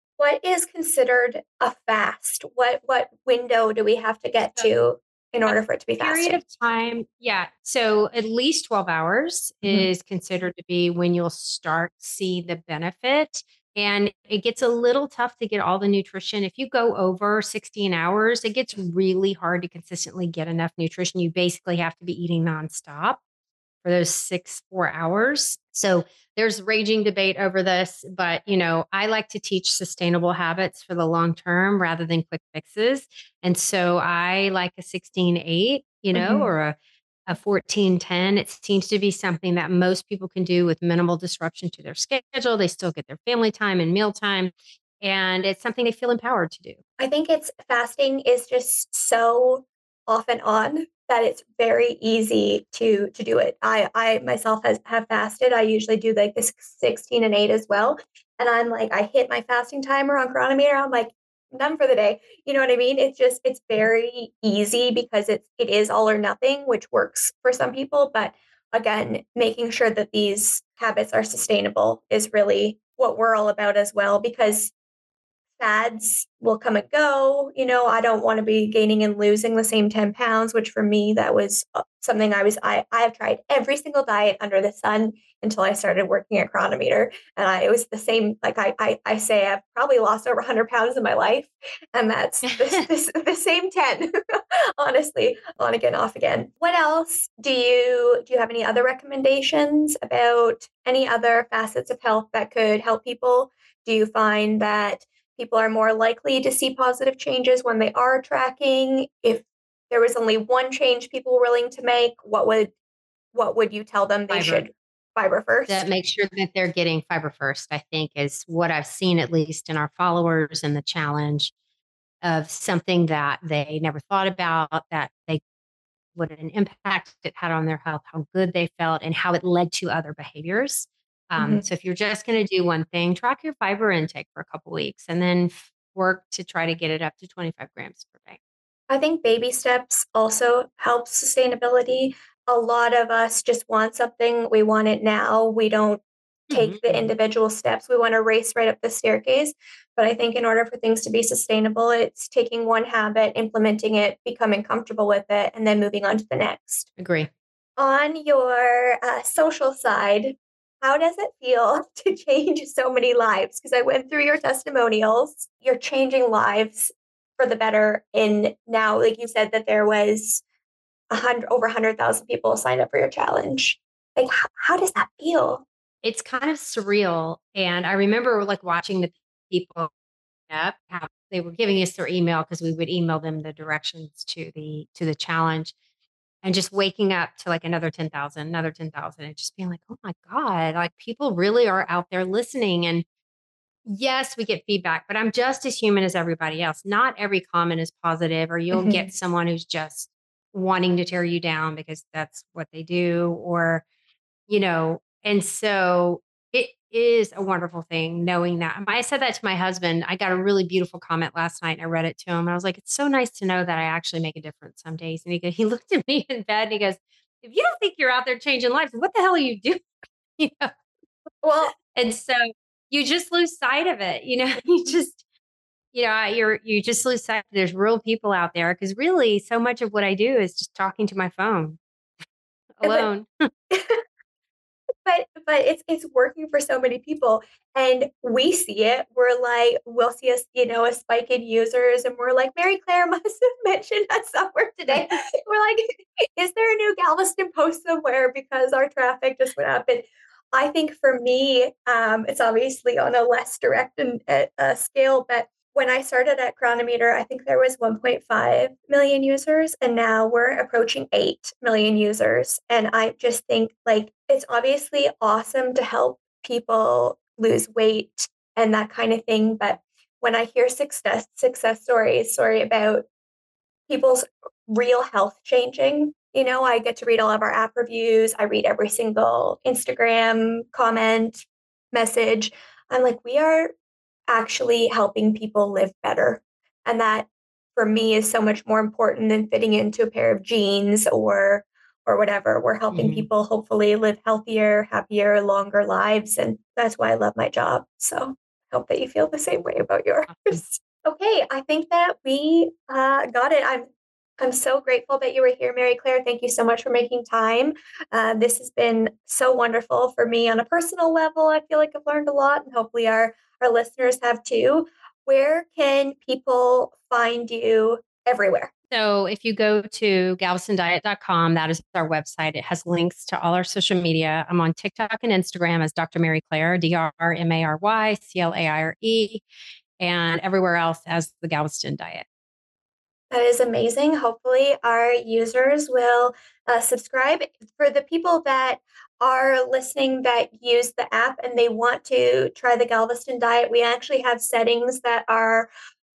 What is considered a fast? What what window do we have to get to in order for it to be fasting? Period of time, yeah. So at least 12 hours mm-hmm. is considered to be when you'll start see the benefit. And it gets a little tough to get all the nutrition. If you go over 16 hours, it gets really hard to consistently get enough nutrition. You basically have to be eating nonstop for those six, four hours. So there's raging debate over this, but you know, I like to teach sustainable habits for the long term rather than quick fixes. And so I like a 16 8, you know, mm-hmm. or a a 1410 it seems to be something that most people can do with minimal disruption to their schedule they still get their family time and meal time and it's something they feel empowered to do i think it's fasting is just so off and on that it's very easy to to do it. I I myself has have fasted. I usually do like this 16 and 8 as well. And I'm like, I hit my fasting timer on cronometer. I'm like, done for the day. You know what I mean? It's just it's very easy because it's it is all or nothing, which works for some people. But again, making sure that these habits are sustainable is really what we're all about as well because fads will come and go. You know, I don't want to be gaining and losing the same 10 pounds, which for me, that was uh, something I was, I, I have tried every single diet under the sun until I started working at Cronometer. And I, it was the same, like I, I, I say, I've probably lost over 100 pounds in my life. And that's this, this, the same 10, honestly, on again, off again. What else do you, do you have any other recommendations about any other facets of health that could help people? Do you find that people are more likely to see positive changes when they are tracking. If there was only one change people were willing to make what would what would you tell them they fiber. should fiber first? That make sure that they're getting fiber first i think is what i've seen at least in our followers and the challenge of something that they never thought about that they what an impact it had on their health how good they felt and how it led to other behaviors um, mm-hmm. So if you're just going to do one thing, track your fiber intake for a couple weeks and then work to try to get it up to 25 grams per day. I think baby steps also help sustainability. A lot of us just want something, we want it now. We don't take mm-hmm. the individual steps. We want to race right up the staircase. But I think in order for things to be sustainable, it's taking one habit, implementing it, becoming comfortable with it, and then moving on to the next. Agree. On your uh, social side, how does it feel to change so many lives? Because I went through your testimonials. You're changing lives for the better in now, like you said, that there was a hundred over hundred thousand people signed up for your challenge. Like, how, how does that feel? It's kind of surreal. And I remember like watching the people up how they were giving us their email because we would email them the directions to the to the challenge and just waking up to like another 10,000, another 10,000 and just being like, "Oh my god, like people really are out there listening." And yes, we get feedback, but I'm just as human as everybody else. Not every comment is positive or you'll mm-hmm. get someone who's just wanting to tear you down because that's what they do or you know, and so it is a wonderful thing knowing that. I said that to my husband. I got a really beautiful comment last night and I read it to him. I was like, it's so nice to know that I actually make a difference some days. And he, he looked at me in bed and he goes, if you don't think you're out there changing lives, what the hell are you doing? you know? Well, and so you just lose sight of it. You know, you just, you know, you're, you just lose sight. There's real people out there because really so much of what I do is just talking to my phone alone. but but but it's it's working for so many people and we see it. We're like we'll see us you know a spike in users and we're like mary claire must have mentioned us somewhere today. We're like is there a new galveston post somewhere? Because our traffic just went up and i think for me um, it's obviously on a less direct and uh, scale but when I started at Cronometer, I think there was 1.5 million users, and now we're approaching 8 million users. And I just think like it's obviously awesome to help people lose weight and that kind of thing. But when I hear success success stories, sorry about people's real health changing, you know, I get to read all of our app reviews. I read every single Instagram comment, message. I'm like, we are actually helping people live better. And that for me is so much more important than fitting into a pair of jeans or or whatever. We're helping mm-hmm. people hopefully live healthier, happier, longer lives. And that's why I love my job. So I hope that you feel the same way about yours. okay, I think that we uh, got it. I'm I'm so grateful that you were here, Mary Claire. Thank you so much for making time. Uh, this has been so wonderful for me on a personal level. I feel like I've learned a lot, and hopefully our our listeners have too. Where can people find you everywhere? So if you go to galvestondiet.com, that is our website. It has links to all our social media. I'm on TikTok and Instagram as Dr. Mary Claire, D R M A R Y C L A I R E, and everywhere else as the Galveston Diet. That is amazing. Hopefully, our users will uh, subscribe. For the people that are listening that use the app and they want to try the Galveston diet, we actually have settings that are